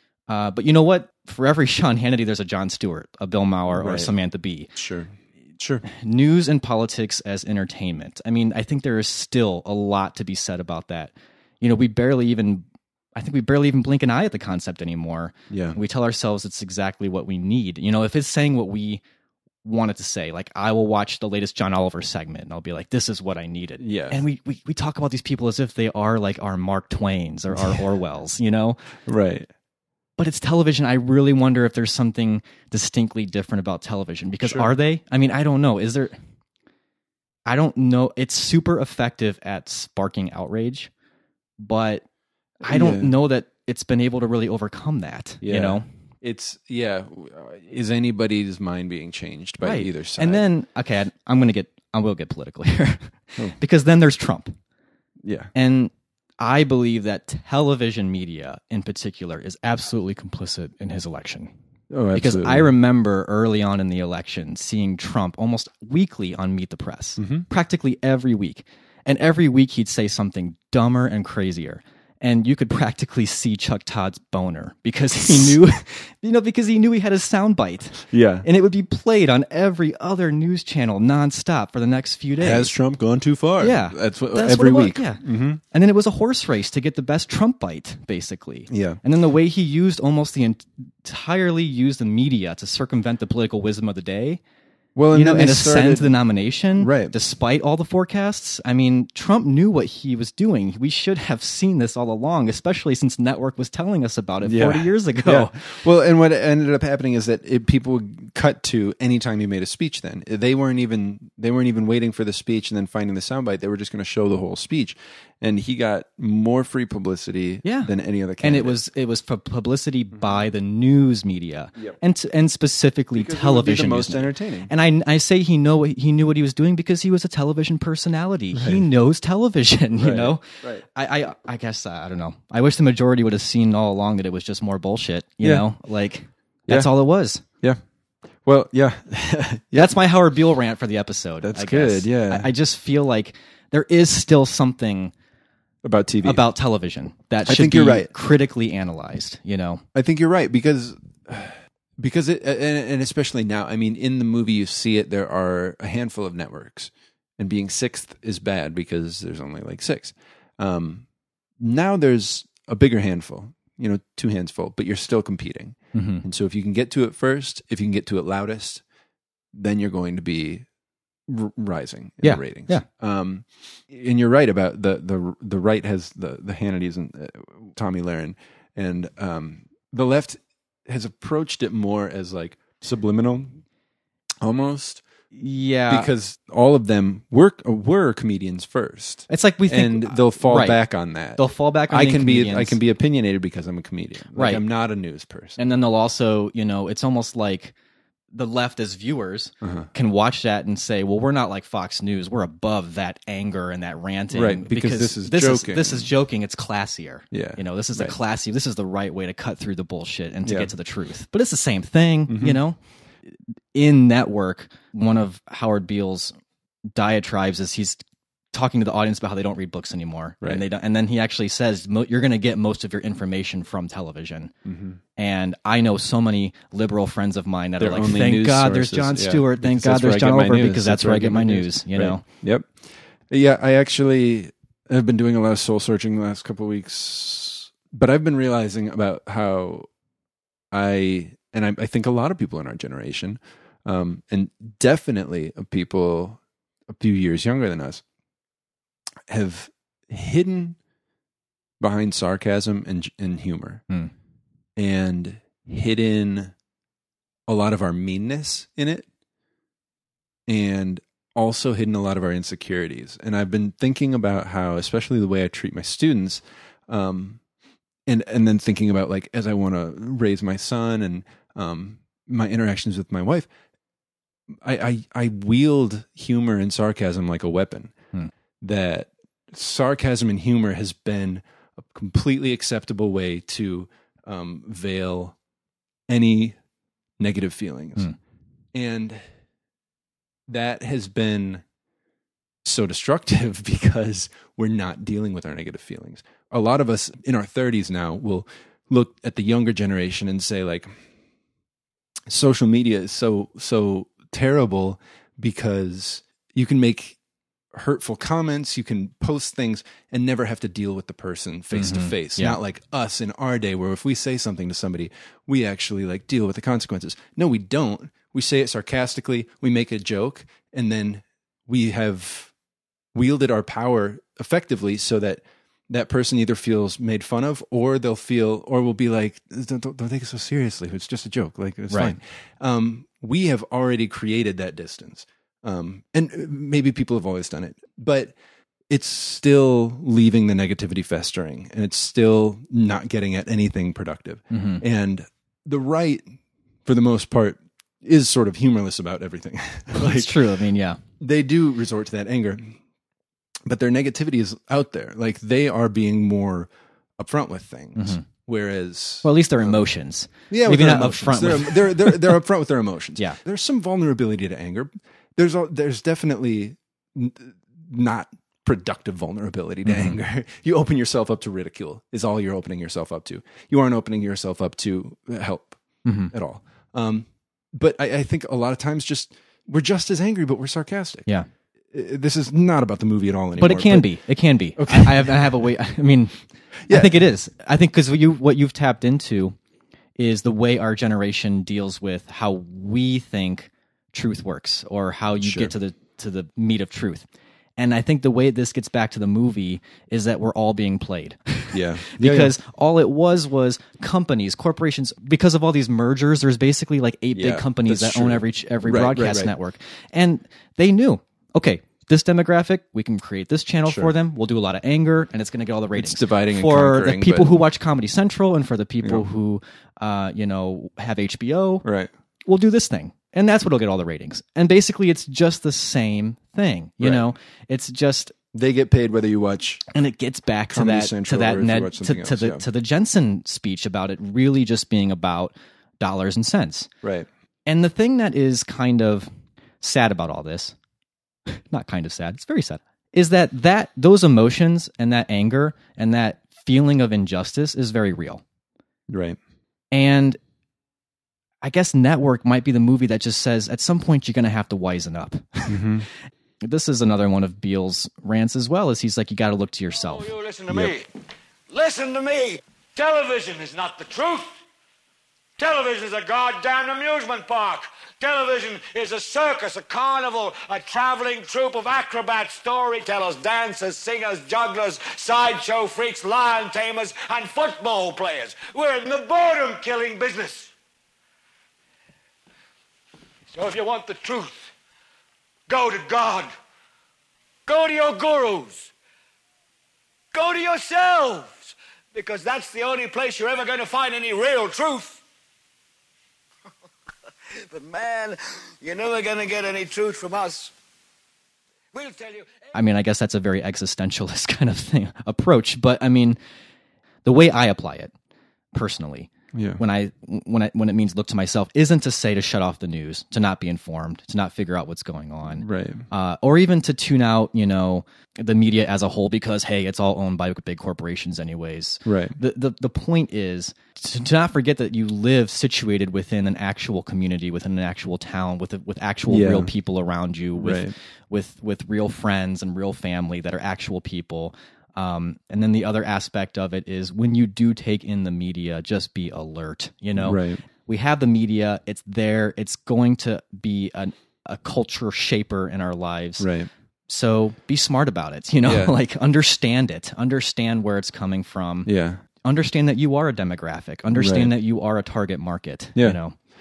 Uh, but you know what? For every Sean Hannity, there's a Jon Stewart, a Bill Maher, or a Samantha Bee. Sure. Sure. News and politics as entertainment. I mean, I think there is still a lot to be said about that. You know, we barely even, I think we barely even blink an eye at the concept anymore. Yeah. We tell ourselves it's exactly what we need. You know, if it's saying what we want it to say, like I will watch the latest John Oliver segment and I'll be like, this is what I needed. Yeah. And we, we, we talk about these people as if they are like our Mark Twains or our Orwells, you know? Right. But it's television. I really wonder if there's something distinctly different about television because Sure. are they? I mean, I don't know. Is there? I don't know. It's super effective at sparking outrage, but I don't Yeah. know that it's been able to really overcome that. Yeah. You know, It's yeah. Uh, is anybody's mind being changed by right? either side? And then, okay, I'm going to get. I will get political here Oh. because then there's Trump, yeah. and I believe that television media, in particular, is absolutely complicit in his election. Oh, because. I remember early on in the election seeing Trump almost weekly on Meet the Press, Mm-hmm. practically every week. And every week he'd say something dumber and crazier. And you could practically see Chuck Todd's boner because he knew, you know, because he knew he had a soundbite. Yeah. And it would be played on every other news channel nonstop for the next few days. Has Trump gone too far? yeah, That's what That's every it was, week. Mm-hmm. Yeah, and then it was a horse race to get the best Trump bite, basically. Yeah. and then the way he used almost the entirely used the media to circumvent the political wisdom of the day. Well, you know, and ascend started- the nomination, Right. Despite all the forecasts, I mean, Trump knew what he was doing. We should have seen this all along, especially since Network was telling us about it Yeah. forty years ago. Yeah. Well, and what ended up happening is that it, people would cut to anytime he made a speech. Then they weren't even they weren't even waiting for the speech and then finding the soundbite. They were just going to show the whole speech, and he got more free publicity Yeah. than any other. Candidate. And it was it was for publicity mm-hmm. by the news media and and specifically Because it would be the television most entertaining. And I I say he know he knew what he was doing because he was a television personality. He knows television. You Right, know. right. I, I I guess uh, I don't know. I wish the majority would have seen all along that it was just more bullshit. You Yeah. know, like that's Yeah. all it was. yeah. Well, yeah, That's my Howard Beale rant for the episode. That's I guess. good, yeah. I, I just feel like there is still something about TV. about television that I should think be you're right. critically analyzed. You know. I think you're right because because it and, and especially now. I mean, in the movie you see it. There are a handful of networks, and being sixth is bad because there's only like six. Um, now there's a bigger handful. You know, two hands full, but you're still competing. Mm-hmm. And so if you can get to it first, if you can get to it loudest, then you're going to be r- rising in Yeah, the ratings. yeah. Um, and you're right about the the the right has the the Hannitys and uh, Tomi Lahren, and um, the left has approached it more as like subliminal, almost Yeah. because all of them were were comedians first, It's like we think and they'll fall right. back on that. They'll fall back on I being can be I can be opinionated because I'm a comedian. Like, Right. I'm not a news person. and then they'll also, you know, it's almost like the left as viewers Uh-huh. can watch that and say, "Well, we're not like Fox News. We're above that anger and that ranting, Right, because this is this joking. Is, this is joking. It's classier. Yeah, you know, this is right. a classy. This is the right way to cut through the bullshit and to Yeah. Mm-hmm. get to the truth. But it's the same thing, you know. In network, one of Howard Beale's diatribes is he's talking to the audience about how they don't read books anymore, Right. and they don't, and then he actually says mo- you're going to get most of your information from television. Mm-hmm. And I know so many liberal friends of mine that They're are like, "Thank news God there's sources, Jon yeah, Stewart. Thank because God that's where there's John Oliver news. because that's where I get my news." You Right. know, Yep. Yeah, I actually have been doing a lot of soul searching the last couple of weeks, but I've been realizing about how I and I, I think a lot of people in our generation, um, and definitely people a few years younger than us, have hidden behind sarcasm and and humor, Hmm. and hidden a lot of our meanness in it and also hidden a lot of our insecurities. And I've been thinking about how, especially the way I treat my students, um, and and then thinking about like as I want to raise my son and um, my interactions with my wife, I, I I wield humor and sarcasm like a weapon. Hmm. That sarcasm and humor has been a completely acceptable way to um, veil any negative feelings, Hmm. and that has been so destructive because we're not dealing with our negative feelings. A lot of us in our 30s now will look at the younger generation and say like social media is so so terrible because you can make hurtful comments, you can post things and never have to deal with the person face to face. Not like us in our day where if we say something to somebody, we actually like deal with the consequences. No, we don't. We say it sarcastically, we make a joke, and then we have wielded our power effectively so that that person either feels made fun of or they'll feel or will be like don't, don't, don't take it so seriously it's just a joke like it's Right. fine um, we have already created that distance um, and uh, maybe people have always done it but it's still leaving the negativity festering and it's still not getting at anything productive Mm-hmm. and the right for the most part is sort of humorless about everything like it's true. I mean, yeah, they do resort to that anger, but their negativity is out there. Like they are being more upfront with things, whereas well, at least their emotions. yeah, maybe not emotions. upfront. They're, with- they're they're they're upfront with their emotions. Yeah. there's some vulnerability to anger. There's a, there's definitely n- not productive vulnerability to anger. You open yourself up to ridicule. Is all you're opening yourself up to. You aren't opening yourself up to help at all. Um, but I, I think a lot of times just we're just as angry, but we're sarcastic. Yeah. Uh, This is not about the movie at all anymore. but it can be. It can be. I, I have. I have a way. I mean, I think it is. I think because you what you've tapped into is the way our generation deals with how we think truth works, or how you get to the to the meat of truth. And I think the way this gets back to the movie is that we're all being played. Yeah. because all it was was companies, corporations. Because of all these mergers, there's basically like eight Yeah, big companies that that's own every every Right, right, broadcast right. network, and they knew, okay, this demographic, we can create this channel Sure. for them. We'll do a lot of anger, and it's going to get all the ratings. It's dividing for the people but- who watch Comedy Central and for the people who, uh, you know, have HBO. right. We'll do this thing, and that's what'll get all the ratings. And basically, it's just the same thing. You Right. know, it's just They get paid whether you watch. and it gets back to that Central to that Ned to, to else, the yeah. to the Jensen speech about it really just being about dollars and cents. Right. And the thing that is kind of sad about all this, not kind of sad, it's very sad, is that that those emotions and that anger and that feeling of injustice is very real. Right. And I guess Network might be the movie that just says at some point you're going to have to wisen up. Mm-hmm. this is another one of Beale's rants as well. Is he's like you got to look to yourself. Oh, you listen to me. Listen to me. Television is not the truth. Television is a goddamn amusement park. Television is a circus, a carnival, a traveling troupe of acrobats, storytellers, dancers, singers, jugglers, sideshow freaks, lion tamers, and football players. We're in the boredom killing business. So if you want the truth, go to God. Go to your gurus. Go to yourselves, because that's the only place you're ever going to find any real truth. but man, you're never going to get any truth from us. We'll tell you. I mean, I guess that's a very existentialist kind of thing approach, but I mean, the way I apply it personally, Yeah. when I when I when it means look to myself, isn't to say to shut off the news, to not be informed, to not figure out what's going on, Right. uh, or even to tune out, you know, the media as a whole because hey, it's all owned by big corporations, anyways. Right. The the the point is to, to not forget that you live situated within an actual community, within an actual town, with with actual Yeah. real people around you, with Right. with with real friends and real family that are actual people. Um, and then the other aspect of it is when you do take in the media, just be alert. You know, Right. we have the media; it's there. It's going to be an, a culture shaper in our lives. Right. So be smart about it. You know, Yeah. like understand it, understand where it's coming from. Yeah. Understand that you are a demographic. Understand Right. that you are a target market. Yeah. You know,